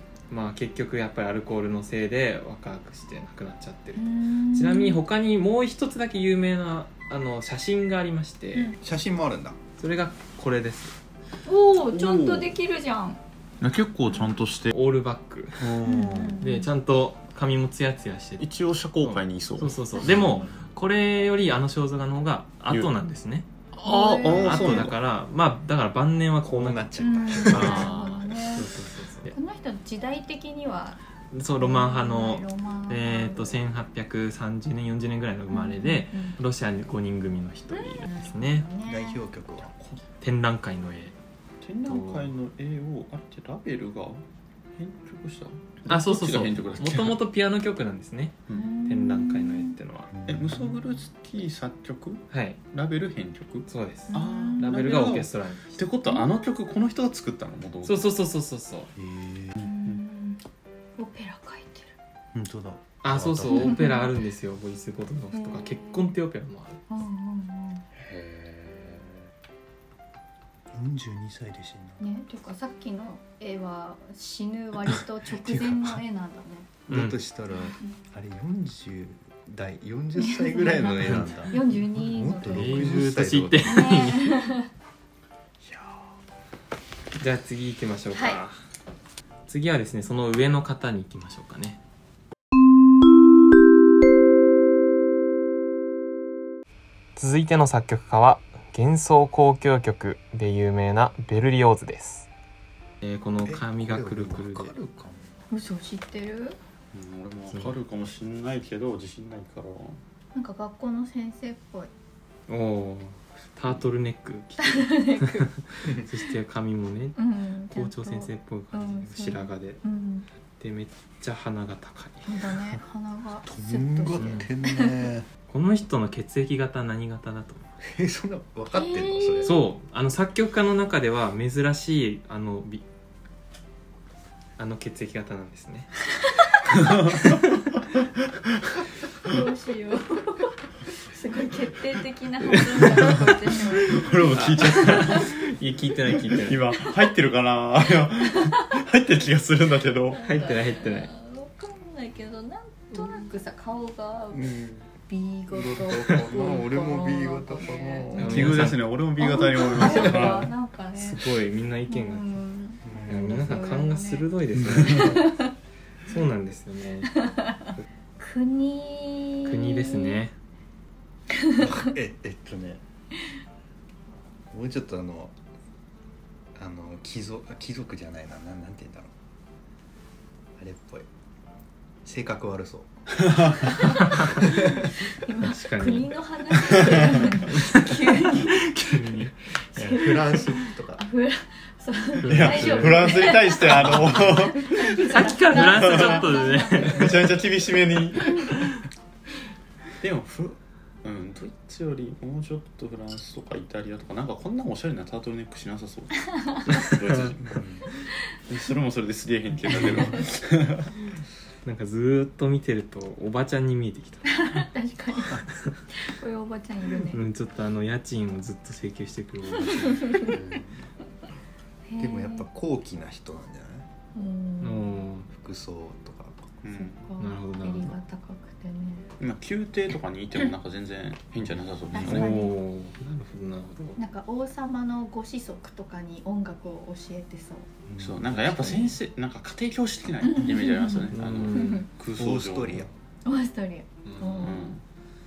まあ結局やっぱりアルコールのせいで若くして亡くなっちゃってる、ちなみに他にもう一つだけ有名なあの写真がありまして、うん写真もあるんだそれがこれですおおちゃんとできるじゃん結構ちゃんとしてオールバックでちゃんと髪もツヤツヤしてて一応社交界にいそうそうそうそうでもこれよりあの肖像画の方が後なんですねあへーーあーそう後なだんだからまあだから晩年はここううななっっちちうゃっんあーなるほどゃうねそうそうそうこの人時代的にはでそうロマン派のロマン派えー、と1830年40年ぐらいの生まれで、うんうんロシアに5人組の一人ですね、たね代表曲は展覧会の絵展覧会の絵をあれってラベルが編曲したあそうそうそうどっもちが編曲だっけともとピアノ曲なんですねうん展覧会の絵ってのはえムソグルスキー作曲はいラベル編曲そうですあーラベルがオーケストラにってことはあの曲この人が作ったのもとそうそうそうそうそうそううんオペラ書いてる本当だあそうそうオんペラあるんですよボイスゴドノフとかうん結婚ってオペラもあるうんうん42歳で死んだうんねというかさっきの絵は死ぬ割と直前の絵な んだねうんだとしたら、あれ40代40歳ぐらいの絵なんだ42のもっと時ねね60歳年いっていやじゃあ次行きましょうか、は次はですねその上の方に行きましょうかね続いての作曲家は幻想交響曲で有名なベルリオーズです、えーこのー髪がくるくるえでこれわかるかも嘘知ってるうん俺もわかるかもしんないけど自信ないからなんか学校の先生っ ぽいおおータートルネック着て そして髪もねうん校長先生っぽい感じうでん白髪でうんでめっちゃ鼻が高いそうだ ね鼻がとスッんとしがってんねこの人の血液型何型だと思うえそんな分かってんのえーそれそうあの作曲家の中では珍しいあのびあの血液型なんですねてどうしよう すすごい決定的な発音が聞こえてしまうこれも聞いちゃった いや聞いてない聞いてない今入ってるかな いや入ってる気がするんだけど入ってない入ってないわかんないけどなんとなくさ顔がうん、 B 型俺も B 型かねな奇遇ですね俺も B 型に思いましたあはなんかねすごいみんな意う見が、んいや皆さん勘が鋭いです ねそうなんですよね国国ですね ええっとねもうちょっとあのあの貴族貴族じゃないななんなんて言うんだろうあれっぽい性格悪そう今確かに国の話急に国フランスとかあフラそういいや大丈夫フランスに対してあのさっき からフランスちょっとでねめちゃめちゃ厳しめに でもフうん、ドイツよりもうちょっとフランスとかイタリアとかなんかこんなおしゃれなタートルネックしなさ そうドイツ 人それもそれですげえ偏見だけどなんかずーっと見てるとおばちゃんに見えてきた、確かにこういうおばちゃんいるねうん、ちょっとあの家賃をずっと請求してくるおばちでもやっぱ高貴な人なんじゃないへーうゃんんうん服装とかうんそっかなるほどなるほど襟が高くてね今宮廷とかにいてもなんか全然変じゃなさそうですおおよなるねほどなるほなんか王様のご子息とかに音楽を教えてそうなそうなんかやっぱ先生なんか家庭教師的なイメージありますよねどあうのん、空オー想ス上トリア オーストリうアんうん